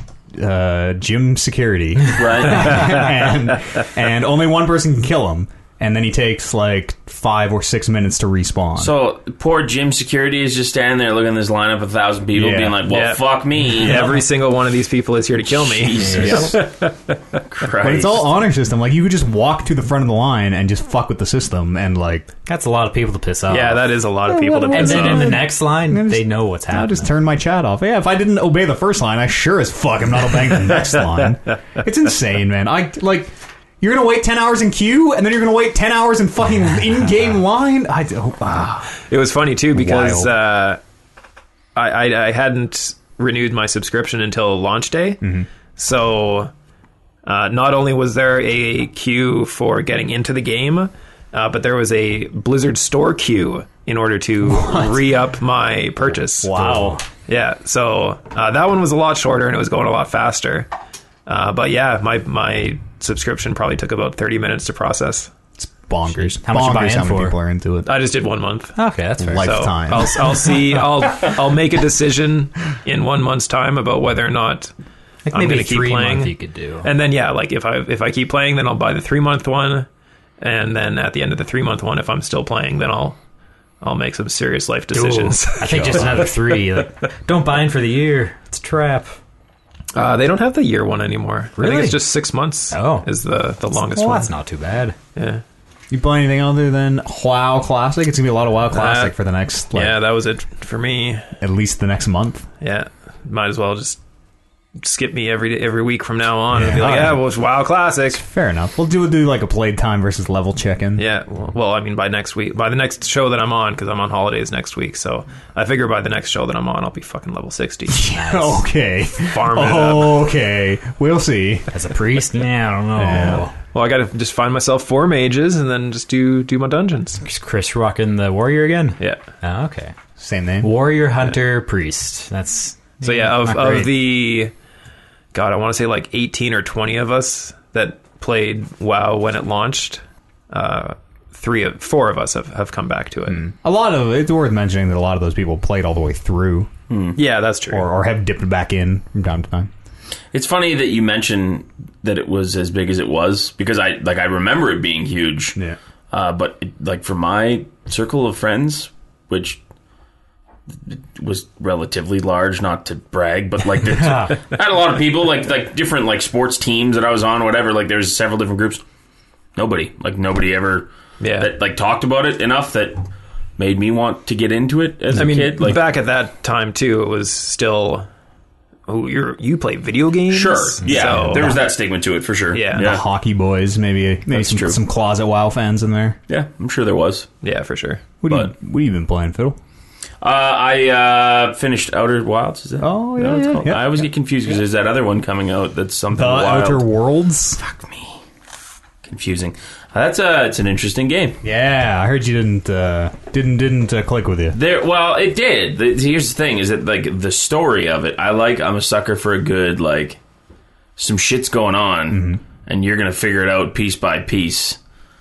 uh, gym security, right? and and only one person can kill him, and then he takes like five or six minutes to respawn. so poor gym security is just standing there looking at this lineup of a thousand people, Yeah. being like, "Well, Yeah. fuck me." Every single one of these people is here to kill me. Jesus Christ! but it's all honor system. Like you could just walk to the front of the line and just fuck with the system, and like That's a lot of people to piss off. Yeah, that uh, is a lot of people to And piss then in off. the next line, just- they know what's I'll happening. just turn my chat off. Yeah, if I didn't obey the first line, I sure as fuck am not obeying the next line. It's insane, man. I like you're gonna wait ten hours in queue, and then you're gonna wait ten hours in fucking in-game line. I d- oh, ah. It was funny too because Wild. uh, I, I I hadn't renewed my subscription until launch day, Mm-hmm. so uh, not only was there a queue for getting into the game, uh, but there was a Blizzard store queue in order to re up my purchase. Wow. Yeah, so uh, that one was a lot shorter and it was going a lot faster. Uh, but yeah, my my subscription probably took about thirty minutes to process. It's bonkers. How much you bonkers buy in how many for? people are into it? I just did one month. Okay, that's fair. Like- So Lifetime. I'll, I'll see. I'll I'll make a decision in one month's time about whether or not Like I'm maybe gonna a keep three playing. month you could do. And then yeah, like if I if I keep playing, then I'll buy the three month one, and then at the end of the three month one, if I'm still playing, then I'll I'll make some serious life decisions. I think just another three. Like, don't buy in for the year. It's a trap. Uh, they don't have the year one anymore. I think Really? it's just six months. Oh. is the the longest well, one. that's not too bad. yeah. You play anything other than WoW Classic? It's gonna be a lot of WoW Classic for the next, like, yeah, that was it for me. at least the next month. Yeah, might as well just skip me every day, every week from now on and Yeah. be like, Alright. yeah, well, it's WoW Classic. Fair enough. We'll do we'll do like a play time versus level check-in. Yeah, well, well, I mean, by next week, by the next show that I'm on, because I'm on holidays next week, so I figure by the next show that I'm on, I'll be fucking level sixty. Okay. Farm it up. Okay. We'll see. As a priest, nah, I don't know. Yeah. Well, I got to just find myself four mages and then just do do my dungeons. Is Chris rocking the warrior again? Yeah. Oh, okay. Same name. Warrior, hunter, priest. That's So yeah, of not of great. the God, I want to say like eighteen or twenty of us that played WoW when it launched. Uh, three of four of us have, have come back to it. A lot of it's worth mentioning that a lot of those people played all the way through, Yeah, that's true. or, or have dipped back in from time to time. It's funny that you mention that it was as big as it was because I like I remember it being huge. Uh, but it, like for my circle of friends, which was relatively large, not to brag, but like there's- I had a lot of people like like different like sports teams that I was on, whatever. Like there's several different groups. Nobody like nobody ever Yeah. that like talked about it enough that made me want to get into it as a I mean, kid. Like back at that time too, it was still. Oh, you you play video games? sure, yeah, So- there was that stigma to it for sure. Yeah. The hockey boys, maybe maybe some true. some closet WoW fans in there. yeah, I'm sure there was. yeah, for sure. What do you But- what have you been playing, Fiddle? Uh, I uh, finished Outer Wilds. Is that? Oh, is that yeah, what it's yeah, called? yeah. I always get confused because there's that other one coming out that's something The wild. Outer Worlds. Fuck me, confusing. Uh, that's a it's an interesting game. Yeah, I heard you didn't uh, didn't didn't uh, click with you. There, well, it did. The, here's the thing: is that like the story of it? I like. I'm a sucker for a good like some shit's going on, Mm-hmm. and you're gonna figure it out piece by piece.